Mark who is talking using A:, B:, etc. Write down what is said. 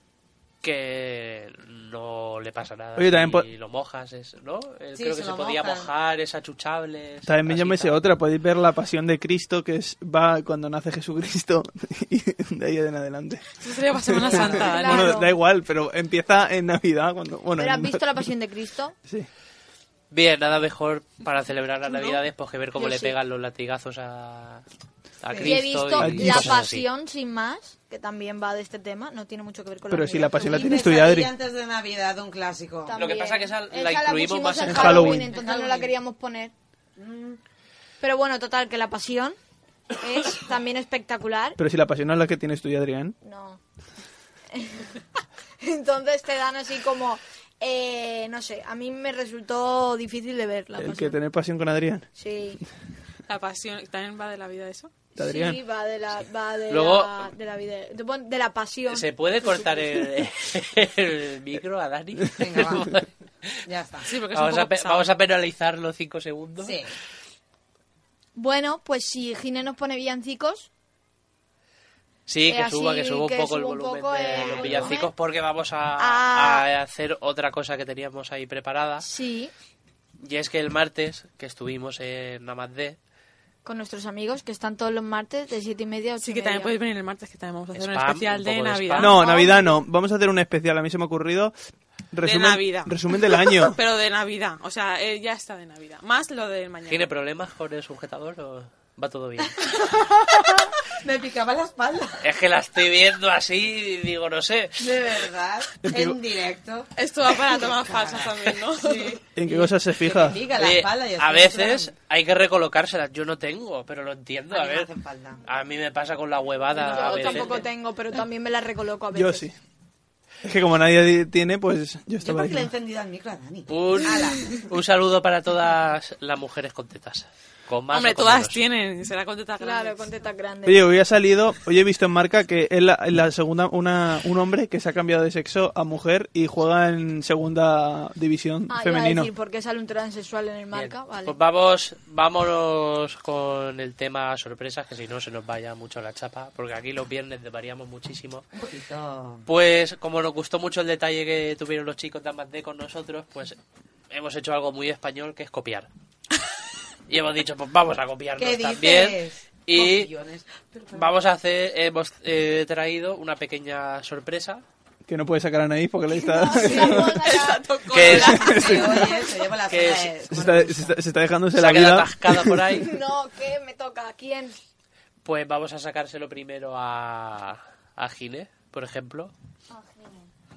A: que no le pasa nada.
B: Oye,
A: si
B: también po-
A: lo mojas, es, ¿no? Eh,
C: Sí,
A: Creo
C: se
A: que se
C: lo
A: podía
C: mojan.
A: mojar, es achuchable. es
B: También yo me sé
A: casita.
B: otra, podéis ver La Pasión de Cristo, que es va cuando nace Jesucristo y de ahí en adelante.
D: Eso sería para Semana Santa, Ana.
E: Claro.
B: Bueno, da igual, pero empieza en Navidad cuando... Bueno,
E: ¿Pero has
B: en-
E: visto La Pasión de Cristo?
B: Sí.
A: Bien, nada mejor para celebrar las Navidades pues que ver cómo
E: Yo
A: le
E: sí.
A: pegan los latigazos a, a Cristo.
E: Y he visto
A: y
E: La
A: cosas así.
E: Pasión sin más, que también va de este tema, no tiene mucho que ver con
B: Pero
E: la
B: si La
E: Navidad.
B: Pasión la
C: Y
B: tienes tú ya,
C: Pesadilla
B: Adri.
C: antes de Navidad, un clásico.
A: Lo que pasa que esa la incluimos
E: pusimos
A: más en
B: Halloween.
E: entonces
C: En
E: no la
C: Halloween.
E: queríamos poner. Pero bueno, total, que la pasión es también espectacular.
B: Pero si La Pasión no es la que tienes tú, ya, Adrián.
E: No. entonces te dan así como... eh, no sé, a mí me resultó difícil de ver la
B: el
E: pasión.
B: que tener pasión con Adrián.
E: Sí,
D: La pasión. ¿También va de la vida eso?
B: De Adrián.
E: sí, va de la, va de
A: Luego-
E: la, de la vida- de- bueno, de la pasión.
A: ¿Se puede cortar el, el micro a Dani?
C: Venga, va. Ya está.
D: Sí, porque es
A: Vamos
D: un
A: a,
D: poco
A: pe-
D: pesado.
A: vamos a penalizar los 5 segundos.
C: Sí.
E: Bueno, pues si Gine nos pone villancicos,
A: Sí, que
E: Eh,
A: suba,
E: así
A: que suba un
E: que
A: poco el
E: suba un
A: volumen
E: poco
A: de
E: el
A: los
E: volumen.
A: villancicos porque vamos a,
E: Ah.
A: a hacer otra cosa que teníamos ahí preparada.
E: sí,
A: Y es que el martes, que estuvimos en Amadé,
E: con nuestros amigos que están todos los martes de siete y media a ocho
D: Sí,
E: y
D: que también
E: media.
D: podéis venir el martes, que también vamos a hacer un
A: Spam,
D: especial
A: un
D: de
A: poco de
D: Navidad.
A: spam.
B: No, Navidad no. Vamos a hacer un especial. A mí se me ha ocurrido. Resumen,
D: Navidad.
B: Resumen del año.
D: Pero de Navidad, o sea, eh, ya está de Navidad. Más lo del mañana.
A: ¿tiene problemas con el sujetador o va todo bien?
C: Me picaba la espalda.
A: es que la estoy viendo así y digo, no sé.
C: De verdad. En directo.
D: Esto va para tomas falsas también, ¿no? Sí.
B: ¿En qué cosas se fija?
C: Pica la
A: Oye,
C: espalda y
A: a
C: estoy
A: veces
C: llorando.
A: hay que recolocárselas. Yo no tengo, pero lo entiendo. A,
C: A mí me
A: ver,
C: hacen falta.
A: a mí me pasa con la huevada. a
E: Yo
A: veces.
E: tampoco tengo, pero también me la recoloco a veces.
B: Yo sí. Es que como nadie di- tiene, pues yo
C: Yo
B: estaba
C: porque le he
B: ahí.
C: encendido al micro a Dani.
A: Un, un saludo para todas las mujeres con tetas. Con más
D: Hombre,
A: o con
D: todas
A: menos.
D: tienen, será con tetas
E: Claro,
D: grandes.
E: con tetas grandes.
B: Oye, hoy ha salido, hoy he visto en marca que es la, en la segunda, una, un hombre que se ha cambiado de sexo a mujer y juega en segunda división
E: ah, iba a
B: femenino.
E: decir, ¿por qué sale un transexual en el
A: Bien,
E: marca? Vale.
A: Pues vamos, vámonos con el tema sorpresas, que si no se nos vaya mucho la chapa, porque aquí los viernes variamos muchísimo.
C: Un poquito.
A: Pues como nos gustó mucho el detalle que tuvieron los chicos de Amadé con nosotros, pues hemos hecho algo muy español, que es copiar. Y hemos dicho, pues vamos a copiarnos
C: ¿Qué
A: también.
C: dices?
A: Y
C: Copiones. Pero-
A: vamos a hacer, hemos eh, traído una pequeña sorpresa,
B: Que no puede sacar a Naif porque le está...
A: que es,
C: Sí, oye, se lleva la
A: Que
C: sola,
B: se,
C: eh.
B: está, se está- se está dejándose
A: se
B: la
A: ha quedado
B: vida.
A: atascada por ahí.
E: No, ¿qué? Me toca. ¿Quién?
A: Pues vamos a sacárselo primero a, a Gine, por ejemplo.